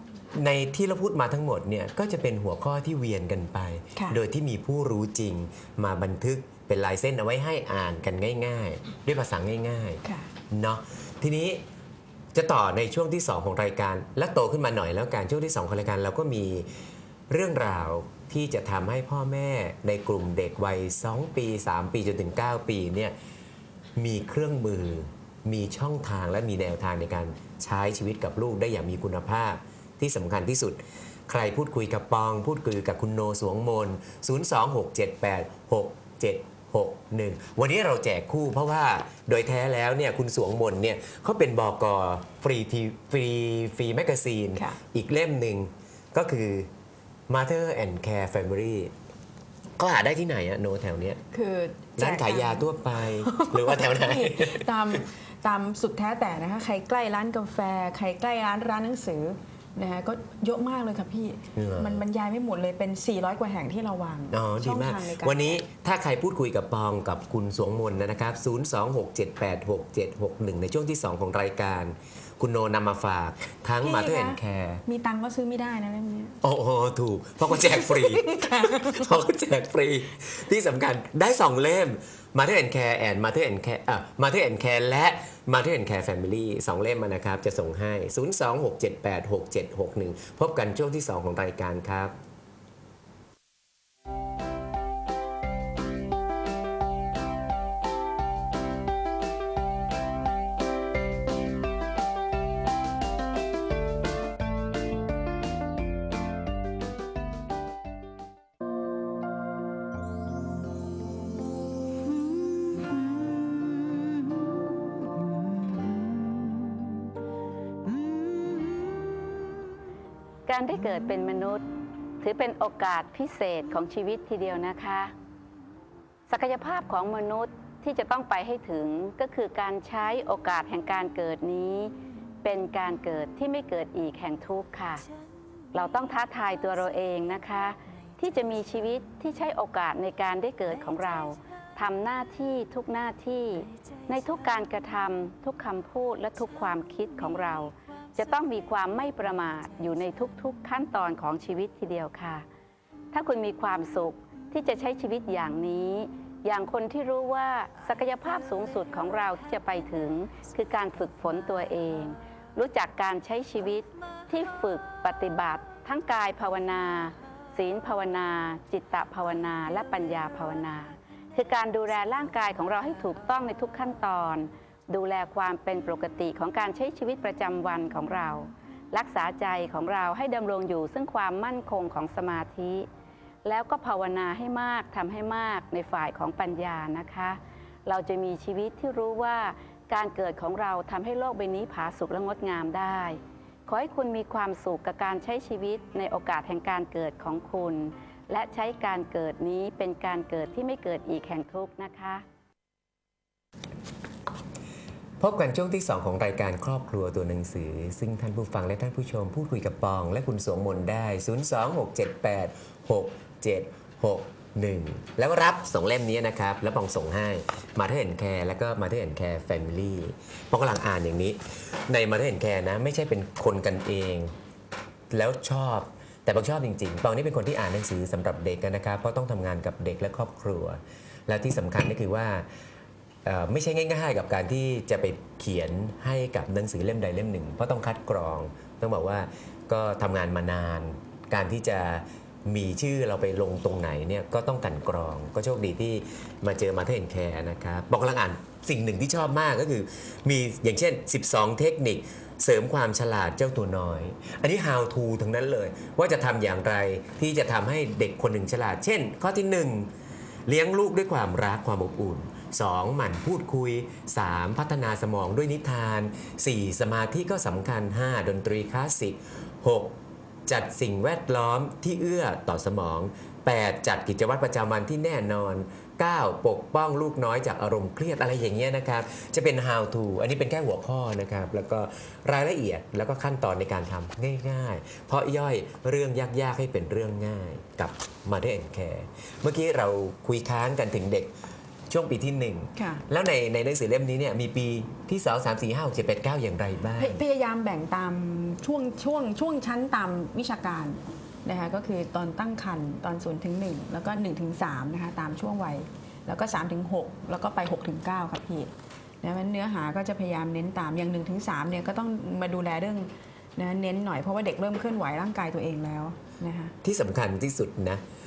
ในที่เราพูดมาทั้งหมดเนี่ยก็จะเป็นหัวข้อที่เวียนกันไปค่ะโดยที่มีผู้รู้จริงมาบันทึกเป็นลายเส้นเอาไว้ให้อ่านกันง่าย ๆ ด้วยภาษาง่ายค่ะๆเนาะทีนี้จะต่อในช่วงที่ 2 ของรายการ และโตขึ้นมาหน่อยแล้วการช่วงที่ 2 ของรายการเราก็มีเรื่องราว ที่จะทำให้พ่อแม่ในกลุ่มเด็กวัย 2 ปี 3 ปีจนถึง 9 ปีเนี่ยมีเครื่องมือ มีช่องทางและมีแนวทางในการใช้ชีวิตกับลูกได้อย่างมีคุณภาพ ที่สำคัญที่สุด ใครพูดคุยกับปอง พูดคุยกับคุณโนสวงมน 026786761วันนี้เราแจกคู่เพราะว่าโดยแท้แล้วเนี่ยคุณสวงมนเนี่ยเขาเป็นบอกอฟรีทีฟรีฟรีแมกกาซีนค่ะอีกเล่มหนึ่งก็คือ Mother and Care Family ก็หาได้ที่ไหนอะโนแถวเนี้ยคือแจร้านกขายยาทั่วไป หรือว่าแถวไหนนี่ตามตามสุดแท้แต่นะคะใครใกล้ร้านกาแฟ ใครใกล้ร้านร้านหนังสือนะคะก็เยอะมากเลยค่ะพี่เหรอมันบรรยายไม่หมดเลยเป็น 400 กว่าแห่งที่เราวางอ๋อดีช่องมากทางในการวันนี้ถ้าใครพูดคุยกับปองกับคุณสวงมนนะครับ 026786761 ในช่วงที่ 2 ของรายการ คุณโนนำมาฝาก ทั้งพี่มาเตอร์แอคะนแคร์มีตังค์ก็ซื้อไม่ได้นะเล่มนี้โอ้โหถูก เพราะเขาแจกฟรี เพราะเขาแจกฟรี ที่สำคัญได้2เล่มมาเตอร์แอนแคร์แอนมาเตอร์แอนแคร์อะมาเตอร์แอนแคร์และมาเตอร์แอนแคร์แฟมิลี่สองเล่มมานะครับ จะส่งให้ 026786761 พบกันช่วงที่ 2 ของรายการครับ การได้เกิดเป็นมนุษย์ ถือเป็นโอกาสพิเศษของชีวิตทีเดียวนะคะ ศักยภาพของมนุษย์ที่จะต้องไปให้ถึงก็คือการใช้โอกาสแห่งการเกิดนี้ เป็นการเกิดที่ไม่เกิดอีกแห่งทุกข์ค่ะ เราต้องท้าทายตัวเราเองนะคะ ที่จะมีชีวิตที่ใช้โอกาสในการได้เกิดของเราทำหน้าที่ทุกหน้าที่ ในทุกการกระทำทุกคำพูดและทุกความคิดของเรา จะต้องมีความไม่ประมาทอยู่ในทุกๆ ขั้นตอนของชีวิตทีเดียวค่ะ ถ้าคุณมีความสุขที่จะใช้ชีวิตอย่างนี้ อย่างคนที่รู้ว่าศักยภาพสูงสุดของเราที่จะไปถึง คือการฝึกฝนตัวเอง รู้จักการใช้ชีวิตที่ฝึกปฏิบัติ ทั้งกายภาวนา ศีลภาวนา จิตตภาวนา และปัญญาภาวนา คือการดูแลร่างกายของเราให้ถูกต้องในทุกขั้นตอน ดูแลความเป็นปกติของการใช้ชีวิตประจำวันของเรา รักษาใจของเราให้ดำรงอยู่ซึ่งความมั่นคงของสมาธิ แล้วก็ภาวนาให้มากทำให้มากในฝ่ายของปัญญานะคะ เราจะมีชีวิตที่รู้ว่าการเกิดของเราทำให้โลกใบนี้ผาสุกและงดงามได้ ขอให้คุณมีความสุขกับการใช้ชีวิตในโอกาสแห่งการเกิดของคุณ และใช้การเกิดนี้เป็นการเกิดที่ไม่เกิดอีกแห่งทุกข์นะคะ พบกันช่วงที่ 2 ของรายการครอบครัวตัวหนังสือ ซึ่งท่านผู้ฟังและท่านผู้ชมพูดคุยกับปอง และคุณสวงมนต์ได้ 026786761 แล้วรับส่งเล่มนี้นะครับ แล้วปองส่งให้มาเทอร์แอนแคร์แล้วก็มาเทอร์แอนแคร์แฟมิลี่ปองกำลังอ่านอย่างนี้ ในมาเทอร์แอนแคร์นะ ไม่ใช่เป็นคนกันเอง แล้วชอบแต่ปองชอบจริงๆปองนี่เป็นคนที่อ่านหนังสือสำหรับเด็กนะครับ เพราะต้องทำงานกับเด็กและครอบครัว และที่สำคัญก็คือว่า ไม่ใช่ง่าย ๆ กับการที่จะไปเขียนให้กับหนังสือเล่มใดเล่มหนึ่ง เพราะต้องคัดกรอง ต้องบอกว่าก็ทำงานมานาน การที่จะมีชื่อเราไปลงตรงไหนเนี่ยก็ต้องกันกรอง ก็โชคดีที่มาเจอมาเทนแคร์นะครับบอกกำลังอ่านสิ่งหนึ่งที่ชอบมากก็คือ มีอย่างเช่น 12 เทคนิคเสริมความฉลาดเจ้าตัวน้อย อันนี้ how to ทั้งนั้นเลย ว่าจะทำอย่างไรที่จะทำให้เด็กคนหนึ่งฉลาด เช่น ข้อที่หนึ่งเลี้ยงลูกด้วยความรักความอบอุ่น 2. หมั่นพูดคุย 3. พัฒนาสมองด้วยนิทาน 4. สมาธิก็สำคัญ 5. ดนตรีคลาสสิก 6. จัดสิ่งแวดล้อมที่เอื้อต่อสมอง 8 จัดกิจวัตรประจำวันที่แน่นอน 9 ปกป้องลูกน้อยจากอารมณ์เครียดอะไรอย่างเงี้ยนะครับ จะเป็น how to อันนี้เป็นแค่หัวข้อนะครับ แล้วก็รายละเอียดแล้วก็ขั้นตอนในการทำง่ายๆ เพราะย่อยเรื่องยากๆให้เป็นเรื่องง่ายกับ Mother and Care เมื่อกี้เราคุยค้างกันถึงเด็ก ช่วงปีที่1ค่ะแล้วในในหนังสือเล่มนี้เนี่ยมีปีที่ 2 3 4 5 6 7 8 9 อย่างไรบ้างพยพยายามแบ่งตามช่วงช่วงช่วงชั้นตามวิชาการนะคะก็คือตอนตั้งครรภ์ตอน0ถึง1แล้วก็1ถึง3นะคะตามช่วงวัย แล้วก็3ถึง6แล้วก็ไป6ถึง9ครับพี่นะมันเนื้อหาก็จะพยายามเน้นตามอย่าง1ถึง3เนี่ยก็ต้องมาดูแลเรื่องนะเน้นหน่อยเพราะว่าเด็กเริ่มเคลื่อนไหวร่างกายตัวเองแล้วนะคะที่สำคัญที่สุดนะ